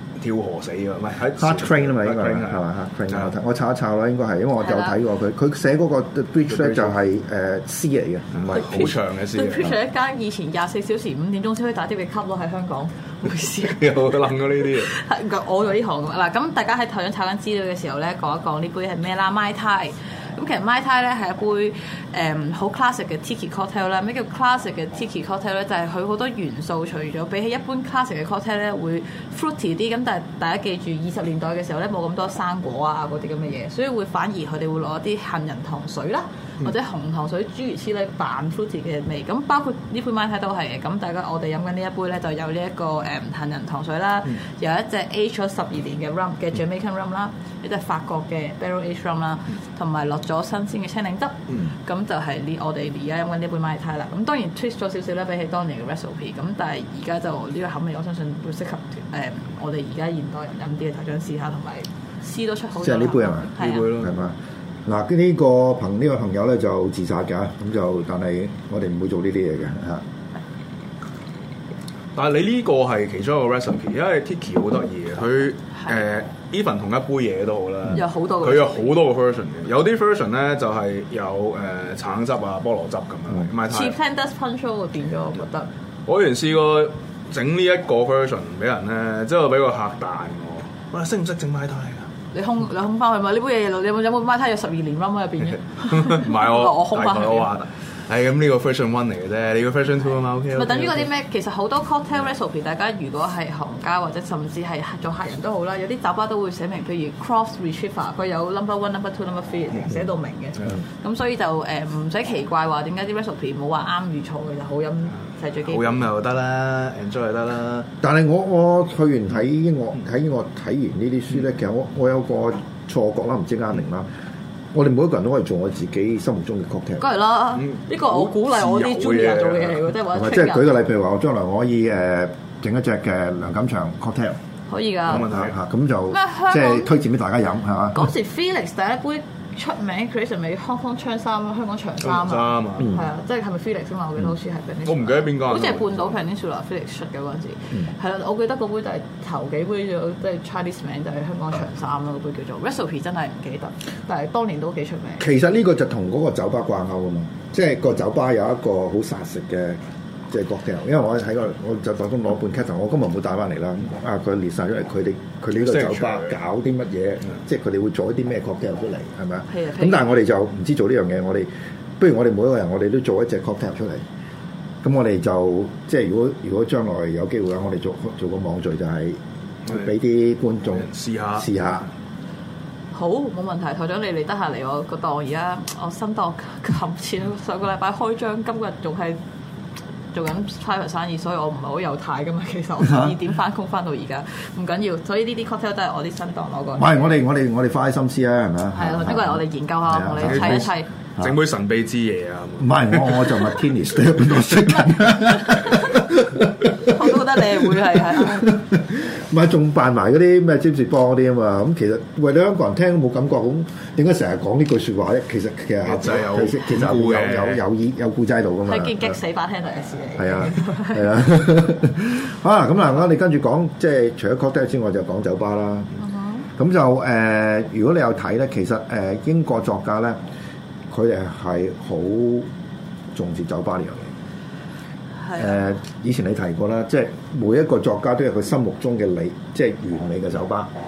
跳河死嘅，唔係喺 Hard Train 啊嘛，應該係 Hard Train，係嘛？Hard 係 Train 我啊睇我查一查啦，應該係，因為我有睇過佢。佢寫嗰個 The Bridge 咧 The Bridge 嗯就係誒詩嚟嘅，唔係好長嘅啊 The 先。 Bridge 係一間以前廿四小時五點鐘先可以打的嘅 club 咯，喺 香港。唔好意思啊有諗過呢啲嘢。係 我做呢行㗎嗱，咁大家喺頭先查緊資料嘅時候咧，講一講呢杯係咩啦？Mai Tai。咁其實 Mai Tai 咧係一杯誒好、classic 嘅 Tiki cocktail 啦。咩叫 classic 嘅 Tiki cocktail 咧？就係佢好多元素，除咗比起一般 classic 嘅 cocktail 咧會 fruity 啲，咁但係大家記住二十年代嘅時候咧冇咁多生果啊嗰啲咁嘅嘢，所以會反而佢哋會攞一啲杏仁糖水啦，或者紅糖水諸如此類扮 fruity 嘅味。咁包括呢杯 Mai Tai 都係嘅。咁大家我哋飲緊呢一杯咧就有呢、一個誒、杏仁糖水啦。有一隻 age 咗十二年嘅 rum 嘅 Jamaican rum 啦，一隻法國嘅 barrel age rum 啦，同埋落咗新鮮嘅青檸汁，咁、就係呢我哋而家飲緊呢杯 Mai Tai 啦。咁當然 twist 咗少少啦，比起當年嘅 recipe，咁但係而家就呢個口味，我相信會適合誒、我哋而家現代人飲啲嘅，大家試下同埋試到出好。即係呢杯係嘛係呢杯啊咯係嘛？嗱，呢個朋呢個朋友咧就自殺㗎，咁就但係我哋唔會做呢啲嘢嘅嚇。但係你呢個係其中一個 recipe，因為 Tiki 好得意嘅，佢誒 even 同一杯嘢都好啦，有好多個佢有好多個 version 嘅，有啲 version 咧就係有誒、呃、橙汁啊、菠蘿汁咁樣，唔係太 Cheap Flanders Punch 咯會變咗，我覺得我以前試過整呢一個 version 俾人咧，之後俾個客彈我，喂，識唔識整啊 Mai Tai 㗎？你空你空翻去嘛？呢杯嘢有冇有冇 m 睇有十二年 rum 喺入邊嘅？唔係我，我空大翻概去我話，啊係咁呢個 version one 嚟嘅啫，你個 version two 啊嘛，OK 咪等於嗰啲咩？其實好多 cocktail recipe，大家如果係行家或者甚至係 做客人都好啦，有啲酒吧都會寫明，譬如 cross retriever，佢有 number one、number two、number three 寫到明嘅。咁所以就誒唔使奇怪話點解啲 recipe 冇話啱與錯嘅，就好飲就係最基好本。飲又得啦，enjoy 又得啦，但係我我去完睇英樂睇英樂睇完呢啲書咧，其實我我有個錯覺啦，唔知啱定啦。我哋每一個人都可以做我自己心目中嘅 cocktail。梗係啦，嗯呢個我鼓勵我啲好自由嘅 junior 做嘅嘢嚟嘅，即係或係者咪即係舉 trainer 個例，譬如話我將來我可以誒整一隻嘅梁錦祥 cocktail 可以冇㗎。問題。嚇，咁就咩香港即係推薦俾大家飲係嘛？嗰時 Felix 第一杯出名 creation 咪香港槍衫啊，香港長衫衫啊，啊，嗯係啊，即係係咪 Felix 啊嘛？我記得好似係 Peninsula 我唔記得邊個好似係半島 Peninsula Felix 出嘅嗰陣時，係啦，我記得嗰杯就係頭幾杯就即係 Chinese 名就係香港長衫啦，嗰杯叫做 recipe 真係唔記得，但係當年都幾出名。其實呢個就同嗰個酒吧掛鈎啊嘛，即係個酒吧有一個好殺食嘅即係 cocktail，因為我喺個我就當中攞半 c a 我今日冇帶翻嚟啦。啊，佢列晒咗嚟，佢哋佢呢個酒吧 Signature 搞啲乜嘢，即係佢哋會做一啲咩 cocktail 出嚟，係咪啊？係啊係啊咁但係我哋就唔知做呢樣嘢，我哋不如我哋每一個人我哋都做一隻 cocktail 出嚟。咁我哋就即係如果如果將來有機會啊嘅話，我哋做做個網聚就係俾啲觀眾試下試下。好，冇問題，台長你嚟得閒嚟我個檔，而家我新檔冚錢，上個禮拜開張，今日仲係做緊 private 生意，所以我唔係好有態噶嘛。其實我十二點翻工翻到而家，唔緊要，所以呢啲 cocktail 都係我啲新檔攞過唔嚟。係我哋我哋我哋花啲心思啊，係咪啊？係啊，呢個係我哋研究下，係啊我係啊哋砌一砌。整杯神秘之夜啊，唔係， 我我就咪 tennis 都喺度識緊。我都覺得你會係係 唔係仲扮埋嗰啲咩占士邦嗰啲啊嘛，咁其實為咗香港人聽都冇感覺，咁點解成日講呢句説話咧？其實其實其實有其實其實故嘅有有有意有故仔喺度噶嘛。係見激死把聽第一次嚟。係啊，係啊。 啊，咁嗱，我哋跟住講，即係除咗 cocktail 之外，就講酒吧啦。嗯咁就誒、呃如果你有睇咧，其實誒、呃英國作家咧，佢哋係好重視酒吧呢樣嘢。誒、係啊，以前你提過啦，即係每一個作家都有佢心目中嘅理，即係完美嘅酒吧。